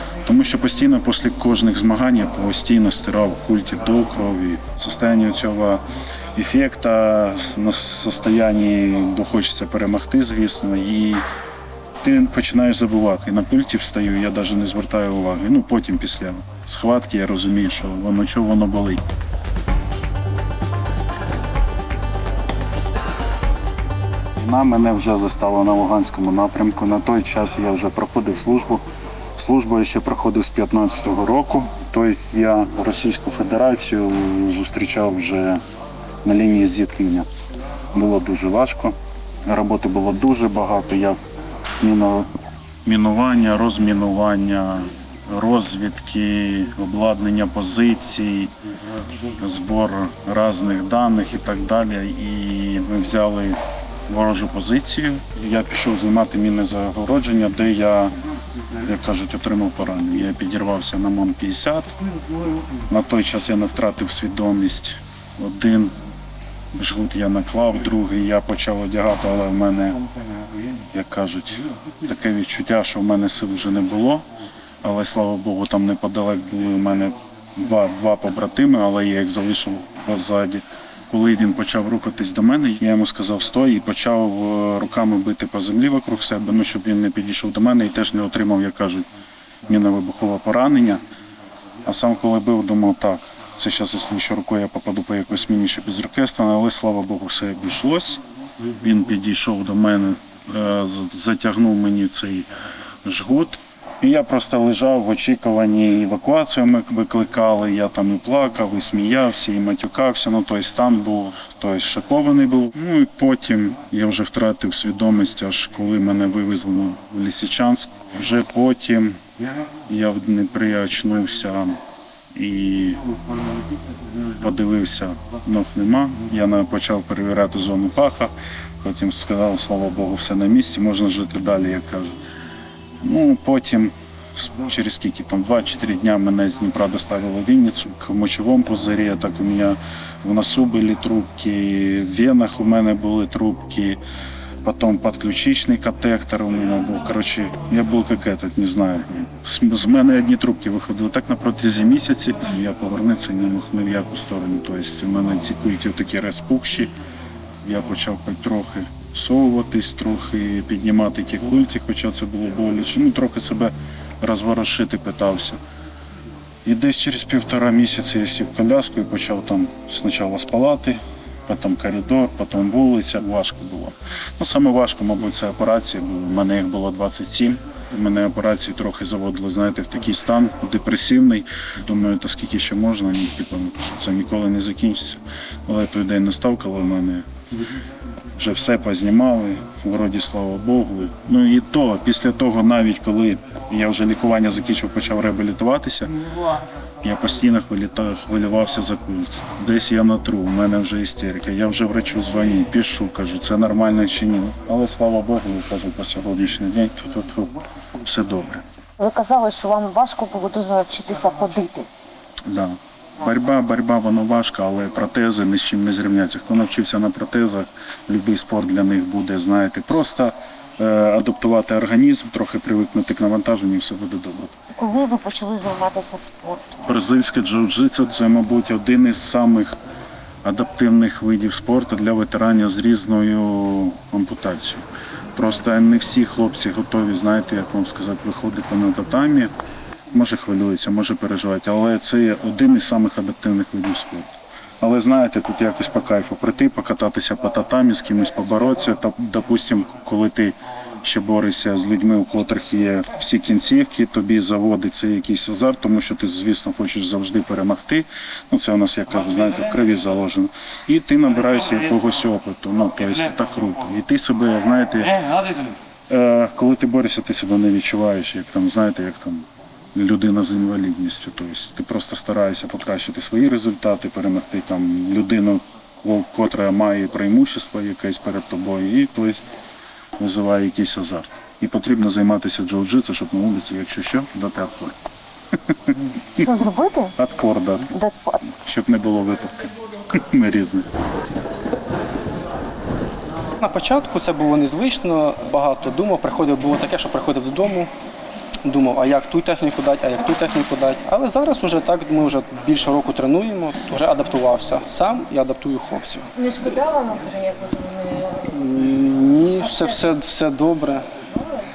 Тому що постійно після кожних змагань я постійно стирав культі до крові. Состояння цього ефекта на состоянні, бо хочеться перемогти, звісно, і ти починаєш забувати. І на пульті встаю, я навіть не звертаю уваги. Ну потім після схватки я розумію, що воно чого воно болить. Війна мене вже застала на Луганському напрямку. На той час я вже проходив службу. Службу я ще проходив з 15-го року. Тобто я Російську Федерацію зустрічав вже на лінії зіткнення. Було дуже важко. Роботи було дуже багато, міно- мінування, розмінування, розвідки, обладнання позицій, збор різних даних і так далі. І ми взяли ворожу позицію. Я пішов знімати мінне загородження, де я, як кажуть, отримав поранення. Я підірвався на МОН-50. На той час я не втратив свідомість. Один жгут я наклав, другий я почав одягати, але в мене, як кажуть, таке відчуття, що в мене сил вже не було. Але слава Богу, там неподалек були у мене два, два побратими, але я їх залишив позаді. Коли він почав рухатись до мене, я йому сказав стой і почав е, руками бити по землі вокруг себе, ну щоб він не підійшов до мене і теж не отримав, як кажуть, мінно-вибухове поранення. А сам коли бив, думав, так, це зараз, якщо рукою я попаду по якоїсь міні ще без стане, але слава Богу, все обійшлось. Він підійшов до мене, е, затягнув мені цей жгут. І я просто лежав в очікуванні евакуацію ми викликали. Я там і плакав, і сміявся, і матюкався. Ну той стан був той шокований був. Ну і потім я вже втратив свідомість, аж коли мене вивезли в Лісичанськ. Вже потім я в Дніпрі очнувся і подивився, ног нема. Я почав перевіряти зону паха. Потім сказав, слава Богу, все на місці, можна жити далі, як кажуть. Ну, потім, через скільки там, 2-4 дня мене з Дніпра доставили в Вінницю. К мочовому пузирі, так у мене в носу були трубки, в венах у мене були трубки, потом подключичний катетер у мене був. Коротше, я був як этот, не знаю. З, мене одні трубки виходили. Так на протязі місяці я повернутися не мог ні в яку сторону. Тобто у мене ці культі такі розпухші. Я почав хоч трохи совуватись, трохи піднімати ті культі, хоча це було боляче. Ну, трохи себе розворошити питався. І десь через півтора місяця я сів коляску і почав там спочатку спалати, потім коридор, потім вулиця. Важко було. Ну, саме важко, мабуть, це операція, бо в мене їх було 27. У мене операції трохи заводили, знаєте, в такий стан депресивний. Думаю, то скільки ще можна, ну, типу, що це ніколи не закінчиться. Але той день настав, коли в мене вже все познімали, вроді слава Богу. Ну і то, після того, навіть коли я вже лікування закінчив, почав реабілітуватися, я постійно хвилювався за культ. Десь я натру, у мене вже істерика. Я вже врачу дзвоню, пишу, кажу, це нормально чи ні. Але слава Богу, кажу, по сьогоднішній день тут все добре. Ви казали, що вам важко було дуже вчитися ходити. Да. Борьба, борьба, воно важко, але протези ні з чим не зрівняться. Хто навчився на протезах, будь-який спорт для них буде, знаєте, просто е, адаптувати організм, трохи привикнути к навантаженню, і все буде добре. Коли ви почали займатися спортом? Бразильське джиу-джитсу це, мабуть, один із самих адаптивних видів спорту для ветеранів з різною ампутацією. Просто не всі хлопці готові, знаєте, як вам сказати, виходити на татамі. Може хвилюються, може переживати, але це один із самих адаптивних видів спорту. Але знаєте, тут якось по кайфу прийти, покататися по татамі, з кимось поборотися. Та, допустим, коли ти ще борешся з людьми, у котрих є всі кінцівки, тобі заводиться якийсь азарт, тому що ти, звісно, хочеш завжди перемогти. Ну, це у нас, як кажуть, знаєте, в крові заложено. І ти набираєшся якогось опиту. Ну, тобто, так круто. І ти себе, знаєте, Е, коли ти борешся, ти себе не відчуваєш, як там, знаєте, як там людина з інвалідністю. Тобто ти просто стараєшся покращити свої результати, перемогти там людину, котра має преимущество якесь перед тобою, і тобто, визиває якийсь азарт. І потрібно займатися джиу-джитсу, щоб на вулиці, якщо що, дати отпор. Що зробити? Отпор дати, Де- щоб не було випадків різних. на початку це було незвично, багато думав. Приходив, було таке, що приходив додому, думав, а як ту техніку дати, а як ту техніку дати. Але зараз вже так, ми вже більше року тренуємо, вже адаптувався сам і адаптую хлопців. Не шкода вам вже, як вони Ні, все, все, все добре.